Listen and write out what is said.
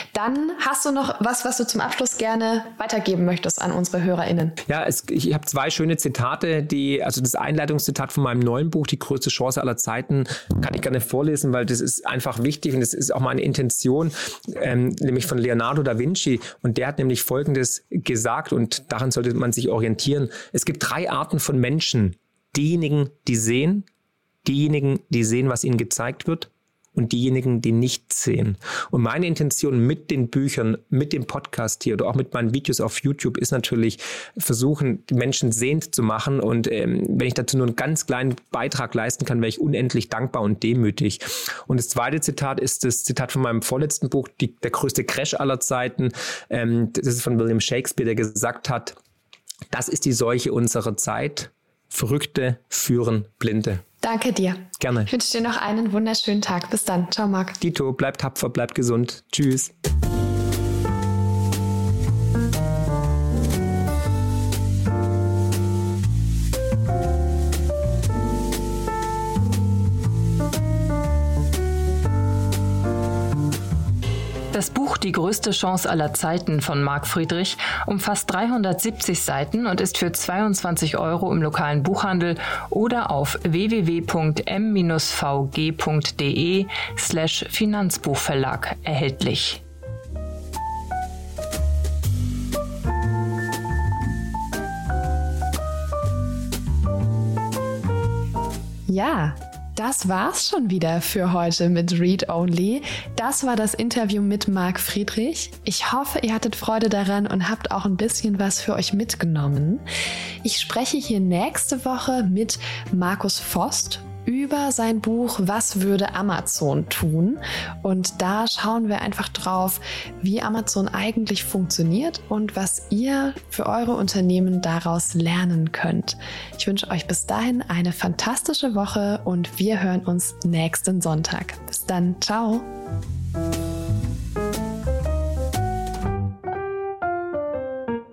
Dann hast du noch was, was du zum Abschluss gerne weitergeben möchtest an unsere HörerInnen. Ja, es, ich habe zwei schöne Zitate, die, also das Einleitungszitat von meinem neuen Buch, Die größte Chance aller Zeiten, kann ich gerne vorlesen, weil das ist einfach wichtig und das ist auch meine Intention, ähm, nämlich von Leonardo da Vinci. Und der hat nämlich Folgendes gesagt und daran sollte man sich orientieren. Es gibt drei Arten von Menschen. Diejenigen, die sehen, diejenigen, die sehen, was ihnen gezeigt wird und diejenigen, die nicht sehen. Und meine Intention mit den Büchern, mit dem Podcast hier oder auch mit meinen Videos auf YouTube ist natürlich versuchen, die Menschen sehend zu machen. Und ähm, wenn ich dazu nur einen ganz kleinen Beitrag leisten kann, wäre ich unendlich dankbar und demütig. Und das zweite Zitat ist das Zitat von meinem vorletzten Buch, die, der größte Crash aller Zeiten. Ähm, das ist von William Shakespeare, der gesagt hat, das ist die Seuche unserer Zeit. Verrückte führen Blinde. Danke dir. Gerne. Ich wünsche dir noch einen wunderschönen Tag. Bis dann. Ciao, Marc. Dito, bleib tapfer, bleib gesund. Tschüss. Die größte Chance aller Zeiten von Marc Friedrich umfasst 370 Seiten und ist für 22 Euro im lokalen Buchhandel oder auf www.m-vg.de slash Finanzbuchverlag erhältlich. Ja, das war's schon wieder für heute mit Read Only. Das war das Interview mit Marc Friedrich. Ich hoffe, ihr hattet Freude daran und habt auch ein bisschen was für euch mitgenommen. Ich spreche hier nächste Woche mit Markus Vost über sein Buch Was würde Amazon tun? Und da schauen wir einfach drauf, wie Amazon eigentlich funktioniert und was ihr für eure Unternehmen daraus lernen könnt. Ich wünsche euch bis dahin eine fantastische Woche und wir hören uns nächsten Sonntag. Bis dann, ciao!